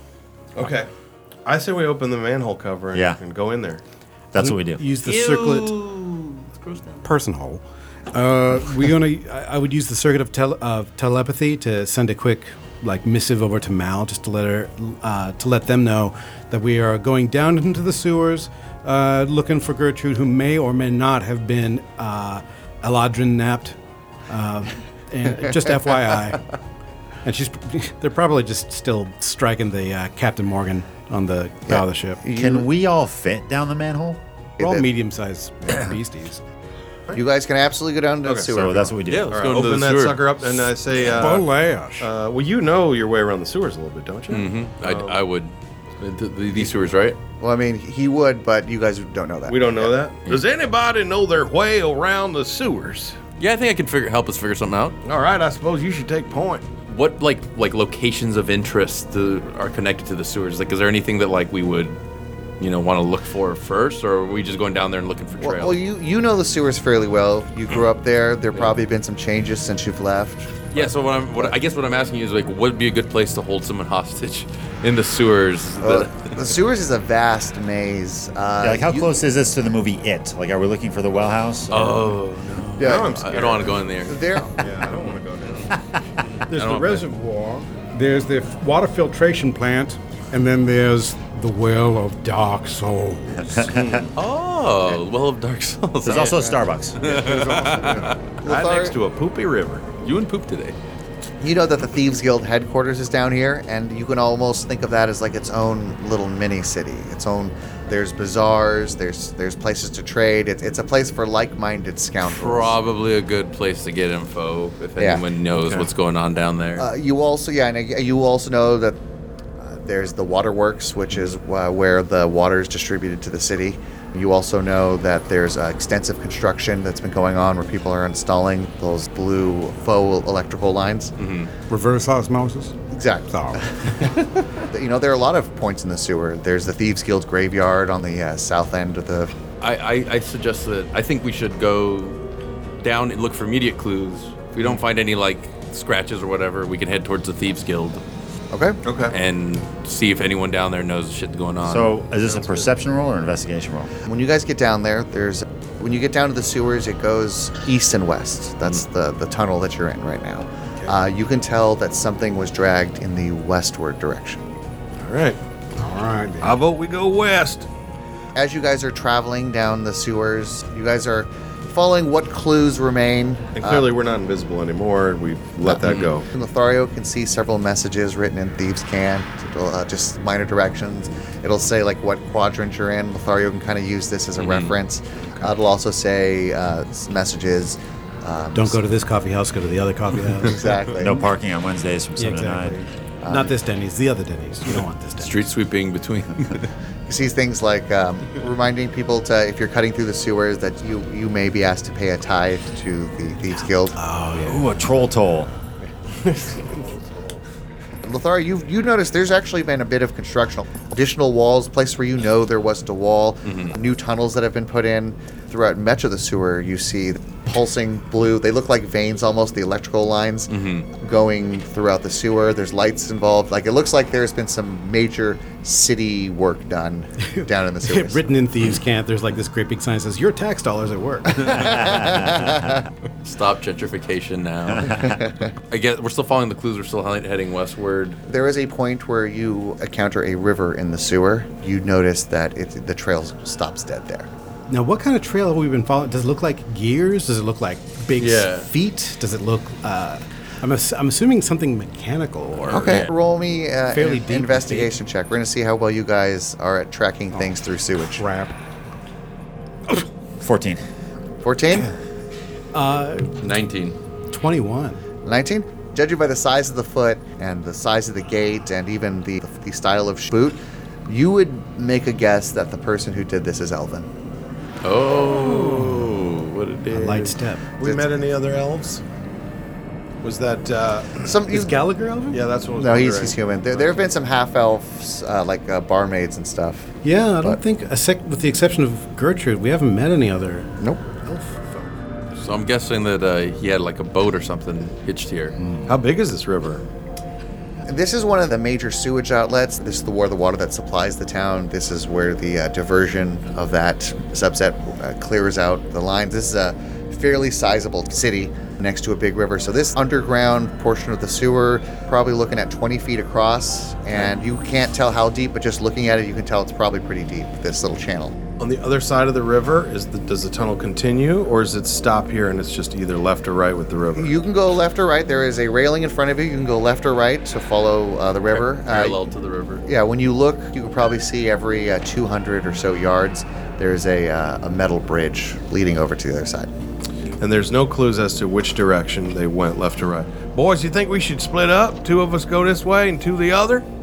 Okay. I say we open the manhole cover and, Yeah. and go in there. That's what we do. Use the circlet person hole. Uh, we're gonna. I, I would use the circuit of, tele, of telepathy to send a quick like missive over to Mal, just to let her uh, to let them know that we are going down into the sewers, uh, looking for Gertrude, who may or may not have been uh, Eladrin napped. Uh, and just FYI, and she's they're probably just still striking the uh, Captain Morgan on the bow of the ship. Can we all fit down the manhole? We're all that- medium-sized beasties. You guys can absolutely go down to the Okay, sewer. So if that's you what we do. Yeah, let's All right, go into open the that sewer. sucker up and I say, uh, Balash. uh, well, you know your way around the sewers a little bit, don't you? Mm-hmm. Uh, I, I would. The, the, these sewers, right? want. well, I mean, he would, but you guys don't know that. We don't know that. Does anybody know their way around the sewers? Yeah, I think I can figure help us figure something out. All right, I suppose you should take point. What like like locations of interest uh, are connected to the sewers? Like, is there anything that like we would, you know, want to look for first, or are we just going down there and looking for trails? Well, well, you you know the sewers fairly well. You grew up there. There probably been some changes since you've left. yeah. So what I'm what I guess what I'm asking you is like, what would be a good place to hold someone hostage in the sewers? Uh, that- the sewers is a vast maze. Uh, Yeah, like, how you- close is this to the movie It? Like, are we looking for the well house? oh, Yeah, Now I'm I I scared. don't want to go in there. there. Yeah, I don't want to go down. There's I the don't know. reservoir, there's the f- water filtration plant, and then there's the well of dark souls. Oh, well of Dark Souls. There's also a Starbucks. Right Lothar- next to a poopy river. you and poop today. You know that the Thieves Guild headquarters is down here, and you can almost think of that as like its own little mini city. Its own. There's bazaars. There's there's places to trade. It's it's a place for like-minded scoundrels. Probably a good place to get info if Yeah. anyone knows what's going on down there. Uh, you also yeah, and you also know that uh, there's the waterworks, which is uh, where the water is distributed to the city. You also know that there's uh, extensive construction that's been going on where people are installing those blue faux electrical lines. Reverse osmosis? Exactly. Sorry. You know, there are a lot of points in the sewer. There's the Thieves Guild graveyard on the uh, south end of the. I, I, I suggest that I think we should go down and look for immediate clues. If we don't find any like scratches or whatever, we can head towards the Thieves Guild Okay. Okay. and see if anyone down there knows shit going on. So, is this a perception roll or an investigation roll? When you guys get down there, there's. When you get down to the sewers, it goes east and west. That's the, the tunnel that you're in right now. Uh, you can tell that something was dragged in the westward direction. All right. All right. then. I vote we go west. As you guys are traveling down the sewers, you guys are following what clues remain. Uh, And clearly, we're not invisible anymore. We've let that go. Mm-hmm. And Lothario can see several messages written in Thieves' Can, it'll, uh, just minor directions. It'll say like what quadrant you're in. Lothario can kind of use this as a Mm-hmm. reference. Uh, it'll also say uh, s- messages. Um, Don't go to this coffee house. Go to the other coffee house. Exactly. Um, No parking on Wednesdays from Yeah, 7 exactly. to 9. Not this Denny's. The other Denny's. You don't want this Denny's. street sweeping between. He sees things like um, reminding people to, if you're cutting through the sewers, that you you may be asked to pay a tithe to the Thieves Guild. Oh, Ooh, a troll toll. Lothario, you you noticed there's actually been a bit of construction, additional walls, place where you know there wasn't a wall, new tunnels that have been put in throughout much of the sewer. You see pulsing blue; they look like veins, almost the electrical lines Mm-hmm. going throughout the sewer. There's lights involved. Like it looks like there's been some major city work done down in the sewers. Written in thieves' cant, there's like this great big sign that says, "Your tax dollars at work." Stop gentrification now. I guess we're still following the clues. We're still he- heading westward. There is a point where you encounter a river in the sewer. You notice that it, the trail stops dead there. now, what kind of trail have we been following? Does it look like gears? Does it look like big s- Yeah. feet? Does it look? Uh, I'm, ass- I'm assuming something mechanical or Okay, roll me uh, Fairly an deep Oh, investigation check. We're gonna see how well you guys are at tracking things through sewage. crap. 14. Fourteen, 19. Uh, Twenty-one. nineteen. 14, 19. Judging by the size of the foot and the size of the gate and even the, the style of boot, you would make a guess that the person who did this is Elvin. Oh, what a day. Light step. We met any other elves? Was that? Uh, Some Is you, Gallagher over? yeah, that's what. Was no, he's, wondering. he's human. There, there have been some half elves, uh, like uh, barmaids and stuff. Yeah, I don't But- think, a sec- with the exception of Gertrude, we haven't met any other Nope. elf folk. It's So I'm guessing that uh, he had like a boat or something hitched here. Mm. How big is this river? This is one of the major sewage outlets. This is the war of the water that supplies the town. This is where the uh, diversion of that subset uh, clears out the lines. This is a fairly sizable city next to a big river. So this underground portion of the sewer, probably looking at 20 feet across, and you can't tell how deep, but just looking at it, you can tell it's probably pretty deep. This little channel. On the other side of the river, is the, does the tunnel continue, or does it stop here and it's just either left or right with the river? You can go left or right. There is a railing in front of you. You can go left or right to follow uh, the river. Uh, Parallel to the river. Yeah, when you look, you can probably see every uh, 200 or so yards, there's a, uh, a metal bridge leading over to the other side. and there's no clues as to which direction they went, left or right. Boys, you think we should split up? Two of us go this way and two the other?